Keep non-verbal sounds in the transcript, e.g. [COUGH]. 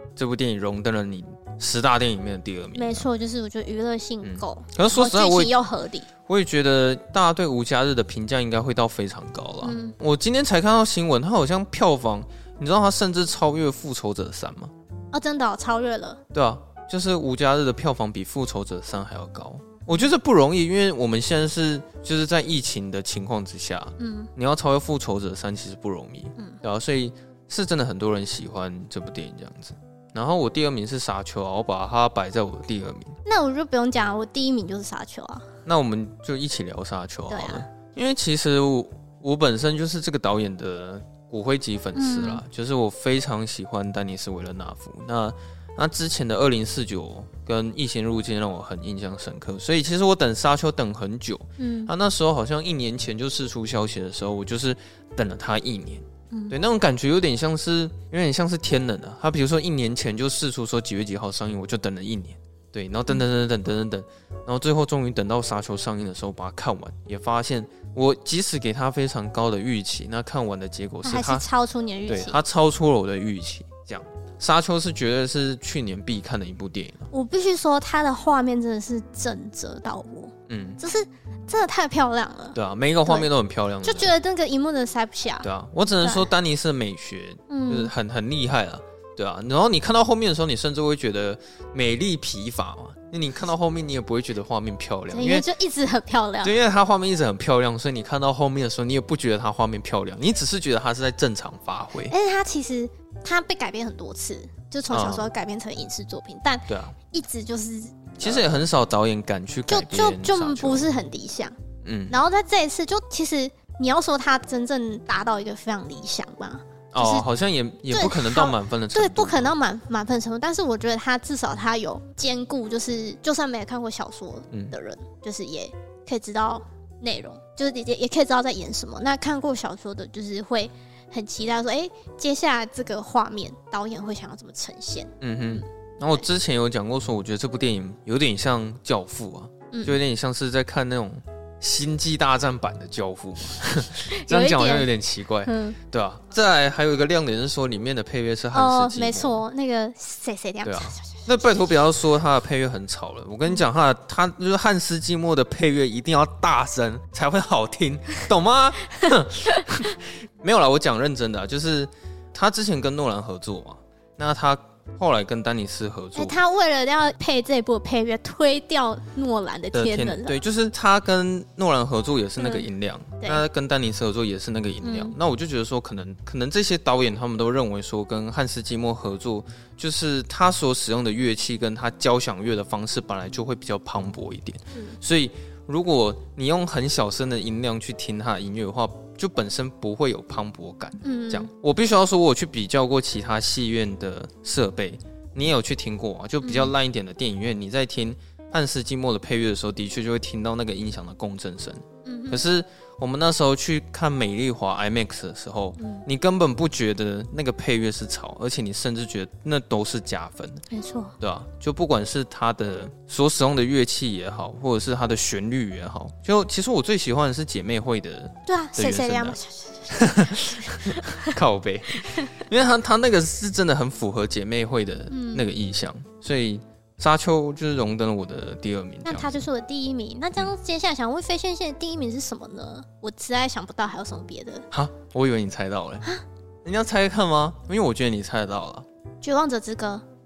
这部电影荣登了你十大电影里面的第二名。没。错，就是我觉得娱乐性够，可是嗯说实在，然后我剧情也又合理，我也觉得大家嗯对《无家日》的评价应该会到非常高了。我今天才看到新闻，它好像票房，你知道它甚至超越《复仇者三》吗？哦，真的、哦、超越了，对啊，就是《无家日》的票房比《复仇者三》还要高。我觉得这不容易，因为我们现在是就是在疫情的情况之下，嗯你要超越《复仇者三》其实不容易，嗯对啊，所以是真的很多人喜欢这部电影这样子。然后我第二名是《沙丘》啊，我把它摆在我的第二名。那我就不用讲，我第一名就是沙丘啊，那我们就一起聊《沙丘》好对了，啊因为其实我我本身就是这个导演的骨灰级粉丝啦，嗯就是我非常喜欢丹尼斯·维伦纳夫。那那之前的《二零四九》跟《异形入境》让我很印象深刻，所以其实我等《沙丘》等很久。嗯啊他那时候好像一年前就释出消息的时候，我就是等了他一年。嗯对，那种感觉有点像是，有点像是天冷啊。他比如说一年前就试出说几月几号上映，我就等了一年，对，然后等等等等等等等，然后最后终于等到《沙丘》上映的时候把它看完，也发现我即使给他非常高的预期，那看完的结果那是还他是超出你的预对期。他超出了我的预期。这样，《沙丘》是绝对是去年必看的一部电影啊了。我必须说，它的画面真的是震慑到我，嗯，就是真的太漂亮了，对啊，每一个画面都很漂亮，就对觉得那个荧幕真的塞不下。对啊，我只能说丹尼斯的美学就是嗯，很很厉害了，对啊。然后你看到后面的时候，你甚至会觉得美丽疲乏嘛。那你看到后面，你也不会觉得画面漂亮，因因为为就一直很漂亮。对，因为它画面一直很漂亮，所以你看到后面的时候，你也不觉得它画面漂亮，你只是觉得它是在正常发挥。但是它其实它被改编很多次，就从小嗯说改编成影视作品，但对啊，一直就是其实也很少导演敢去就改编就沙就丘不是很理想。嗯然后在这一次，就其实你要说它真正达到一个非常理想吧，就是哦，好像也也对不可能到好满分的程对，度，不可能到满满分程度，但是我觉得它至少它有兼顾，就是就算没有看过小说嗯的人，就是也可以知道内容，就是也也可以知道在演什么。那看过小说的，就是会很期待说，哎、接下来这个画面导演会想要怎么呈现？嗯哼，然后我之前有讲过说，我觉得这部电影有点像《教父》啊，嗯就有点像是在看那种《星际大战》版的《教 [LAUGHS] 父》[LAUGHS] 嘛，这样讲好像有点奇怪，嗯，对啊。再来还有一个亮点是说，里面的配乐是汉哦斯季，默没，错，那个谁谁这样哎对啊。那拜托不要说他的配乐很吵了，我跟你讲，他的他就是汉斯季默的配乐一定要大声才会好听，懂吗？ [LAUGHS] 没有啦，我讲认真的、啊，就是他之前跟诺兰合作嘛，那他后来跟丹尼斯合哎、作，他为了要配这部配乐，推掉诺兰的《的天天能》了。嗯对，就是他跟诺兰合作也是那个音量，对那跟丹尼斯合作也是那个音量。嗯那我就觉得说，可能可能这些导演他们都认为说，跟汉斯季默合作，就是他所使用的乐器跟他交响乐的方式本来就会比较磅礴一点，嗯所以如果你用很小声的音量去听他的音乐的话，就本身不会有磅礴感。嗯，这样，我必须要说，我有去比较过其他戏院的设备，你也有去听过啊，就比嗯较烂一点的电影院，你在听汉斯季默的配乐的时候，的确就会听到那个音响的共振声。嗯可哼，是我们那时候去看美丽华 IMAX 的时候，嗯你根本不觉得那个配乐是吵，而且你甚至觉得那都是加分，没错，对吧、就不管是它的所使用的乐器也好，或者是它的旋律也好，就其实我最喜欢的是姐妹会的对啊，谁谁这样原， [LAUGHS] 靠背，因为他他那个是真的很符合姐妹会的嗯那个意向，所以沙丘就是荣登了我的第二名这那样。嗯他就是我的第一名。那这样接下来想问非线线的第一名是什么呢？我实在想不到还有什么别的。哈，我以为你猜到啊了，你要猜看吗？因为我觉得你猜得到了。绝望者之歌，